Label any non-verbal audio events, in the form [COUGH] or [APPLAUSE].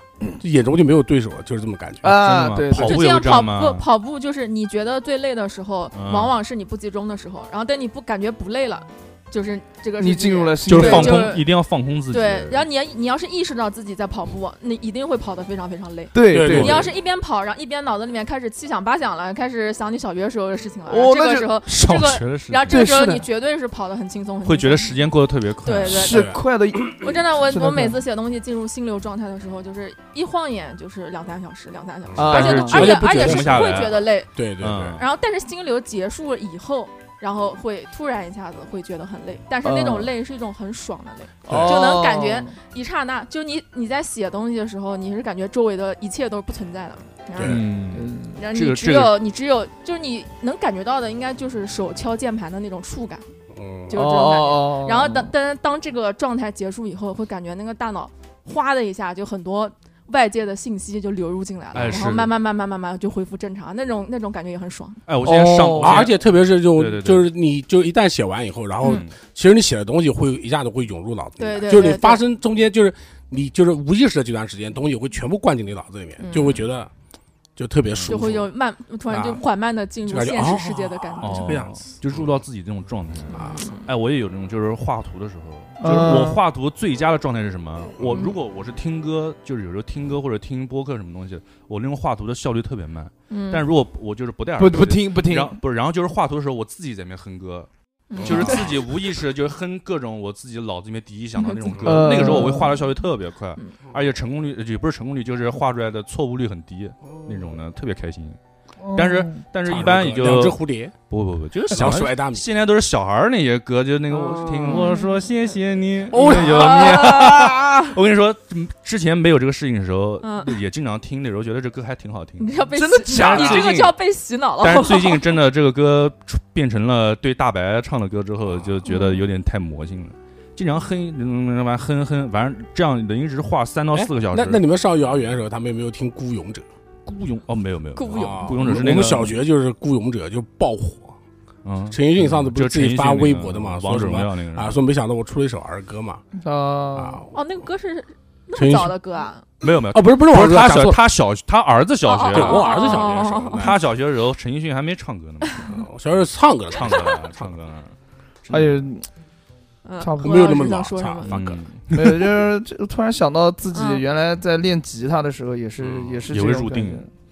眼中就没有对手，就是这么感觉。真啊，的吗对跑对步就哦有这样这跑样吗步跑步就是你觉得最累的时候，嗯往往是你不集中的时候，然后等你不感觉不累了，就是这个对，是你进入了新就是对的放就空，是一定要放空自己。对， [LAUGHS] 然后你要你要是意识到自己在跑步，你一定会跑得非常非常累。对对对，你要是一边跑，然后一边脑子里面开始七想八想了，开始想你小学时候的事情了，哦然后这那个就时候，上这个学的时然候后这对个时候是的你绝对是跑得很轻松，很会轻觉得松时间过得特别快。对对是是快的，我真的我是的我对每次写东西进入心流状态的时候，就是一晃眼就是两三小时，两三小时，啊而且但是而绝且对不而且觉是得下会来觉得累，对对嗯对，然后但是心流结束了以后。然后会突然一下子会觉得很累，但是那种嗯累是一种很爽的累，哦就能感觉一刹那就你你在写东西的时候，你是感觉周围的一切都是不存在的，然后对嗯，嗯然后这个你只这个有你只有就是你能感觉到的，应该就是手敲键盘的那种触感。嗯就，是这种感觉哦然后当当当这个状态结束以后，会感觉那个大脑哗的一下，就很多外界的信息就流入进来了，哎然是后慢慢慢慢慢慢就恢复正常，那种那种感觉也很爽。哎，我现在上，哦我啊现在而且哦特别是这对对对种，就是你就一旦写完以后，然后嗯其实你写的东西会一下子会涌入脑子里面，对对就是你对发生中间就是你就是无意识的这段时间，东西会全部灌进你脑子里面，嗯就会觉得就特别就舒服，会有慢，突然就啊缓慢的进入就感觉现实世界的感觉。哦啊这个样子就入到自己这种状态。啊，哎，我也有这种，就是画图的时候，嗯就是我画图最佳的状态是什么？嗯我如果我是听歌，就是有时候听歌或者听播客什么东西，我那种画图的效率特别慢。嗯，但如果我就是不戴耳不机，不听不听然，后不是，然后就是画图的时候，我自己在那边哼歌，嗯 [LAUGHS] 就是自 [LAUGHS] 己无意识地就是哼各种我自己脑子里面第一想到那种歌，嗯那个时候我会画的效率特别快嗯，而且成功率也不是成功率，就是画出来的错误率很低那种的，特别开心。但是但是一般也就两只蝴蝶，不不不，就是小小鼠孩。爱大米，现在都是小孩儿那些歌，就那个哦我听我说谢谢你，哦哎呦啊我跟你说，嗯之前没有这个事情的时候嗯，也经常听那时候，觉得这歌还挺好听你。这要被真的洗假的你这最个近就要被洗脑了。但好是 [LAUGHS] 不好最近真的这个歌出变成了对大白唱的歌之后，就觉得有点太魔性了，经常哼，嗯完哼哼，反正这样等于只是画三到哎四个小那时。那你们上幼儿园的时候，他们有没有听《孤勇者孤勇哦，没有没有，》？孤勇啊孤勇者是那个我们小学就是《孤勇者》就爆火嗯，陈奕迅上次不是就自陈己奕迅发那个微博的嘛王说者什荣么耀那个人啊，说没想到我出了一首儿歌嘛啊啊，，哦，那个歌是那陈么奕早迅的歌啊，没有没有，哦不是不是不我是说他讲小错了，他小他儿子小学对我啊，儿子小学的时哦候，他小学的时候，陈奕迅还没唱歌呢嘛，啊我小时候唱歌唱歌 [LAUGHS] 了唱歌了， [LAUGHS] 哎呀，嗯，差不何多没有那老么师想说老什差么？发哥嗯 [LAUGHS] 没有，就是这突然想到自己嗯原来在练吉他的时候，也是嗯也是也这会种入感定觉，